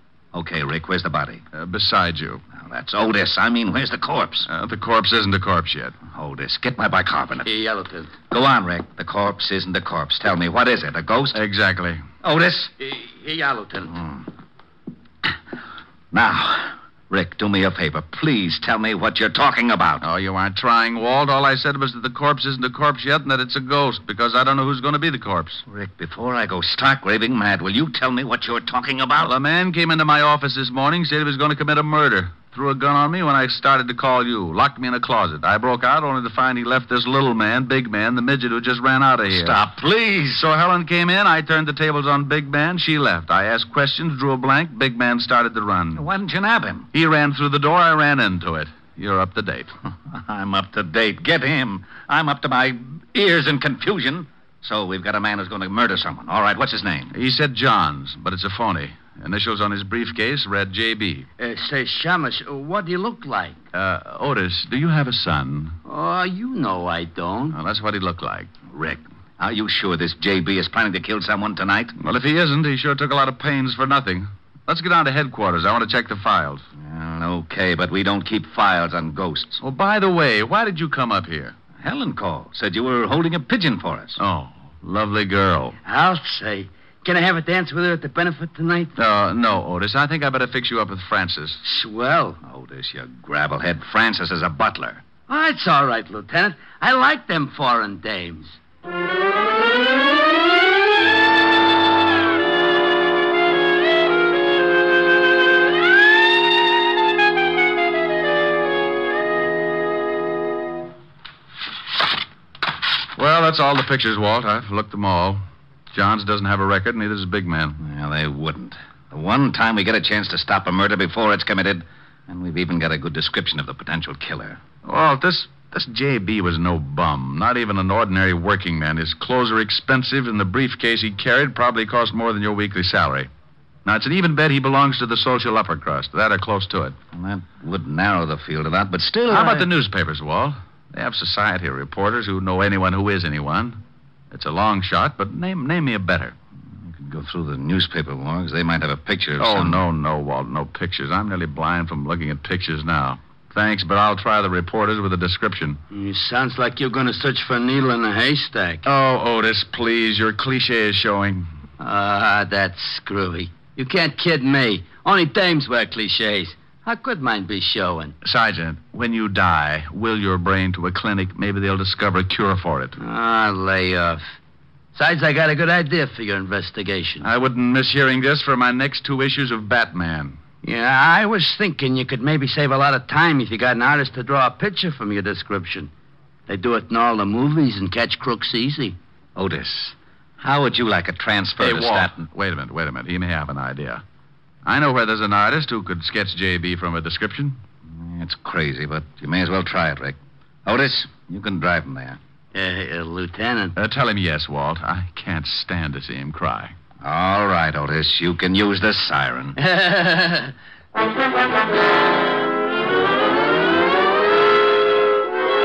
Okay, Rick, where's the body? Uh, beside you. Now, that's Otis. I mean, where's the corpse? Uh, the corpse isn't a corpse yet. Otis, get my bicarbonate. Hey, Yellowton. Go on, Rick. The corpse isn't a corpse. Tell me, what is it? A ghost? Exactly. Oh, Otis? Hmm. Hey, hey, Yellowton. Now, Rick, do me a favor. Please tell me what you're talking about. Oh, you aren't trying, Walt. All I said was that the corpse isn't a corpse yet and that it's a ghost, because I don't know who's going to be the corpse. Rick, before I go stark raving mad, will you tell me what you're talking Well, about? a man came into my office this morning, said he was going to commit a murder. Threw a gun on me when I started to call you. Locked me in a closet. I broke out only to find he left this little man, Big Man, the midget who just ran out of here. Stop, please. So Helen came in. I turned the tables on Big Man. She left. I asked questions, drew a blank. Big Man started to run. Why didn't you nab him? He ran through the door. I ran into it. You're up to date. I'm up to date. Get him. I'm up to my ears in confusion. So we've got a man who's going to murder someone. All right, what's his name? He said Johns, but it's a phony. Initials on his briefcase read J.B. Uh, say, Shamus, uh, what do you look like? Uh, Otis, do you have a son? Oh, you know I don't. Well, that's what he looked like. Rick, are you sure this JB is planning to kill someone tonight? Well, if he isn't, he sure took a lot of pains for nothing. Let's get down to headquarters. I want to check the files. Well, okay, but we don't keep files on ghosts. Oh, by the way, why did you come up here? Helen called, said you were holding a pigeon for us. Oh, lovely girl. I'll say. Can I have a dance with her at the benefit tonight? Uh, no, Otis, I think I better fix you up with Francis. Swell. Otis, you gravelhead. Francis is a butler. Oh, it's all right, Lieutenant. I like them foreign dames. Well, that's all the pictures, Walt. I've looked them all. Johns doesn't have a record, neither does Big Man. Well, they wouldn't. The one time we get a chance to stop a murder before it's committed, and we've even got a good description of the potential killer. Walt, this this JB was no bum. Not even an ordinary working man. His clothes are expensive, and the briefcase he carried probably cost more than your weekly salary. Now it's an even bet he belongs to the social upper crust. That or close to it. And that would narrow the field of that, but still. How about I- the newspapers, Walt? They have society reporters who know anyone who is anyone. It's a long shot, but name name me a better. You could go through the newspaper logs. They might have a picture of Oh, some- no, no, Walt, no pictures. I'm nearly blind from looking at pictures now. Thanks, but I'll try the reporters with a description. Mm, sounds like you're going to search for a needle in a haystack. Oh, Otis, please, your cliche is showing. Ah, that's screwy. You can't kid me. Only dames wear cliches. How could mine be showing? Sergeant, when you die, will your brain to a clinic. Maybe they'll discover a cure for it. Ah, lay off. Besides, I got a good idea for your investigation. I wouldn't miss hearing this for my next two issues of Batman. Yeah, I was thinking you could maybe save a lot of time if you got an artist to draw a picture from your description. They do it in all the movies and catch crooks easy. Otis, how would you like a transfer Hey, to Walt, Staten? wait a minute, wait a minute. He may have an idea. I know where there's an artist who could sketch J.B. from a description. Eh, It's crazy, but you may as well try it, Rick. Otis, you can drive him there. Uh, uh, Lieutenant. Uh, tell him yes, Walt. I can't stand to see him cry. All right, Otis, you can use the siren.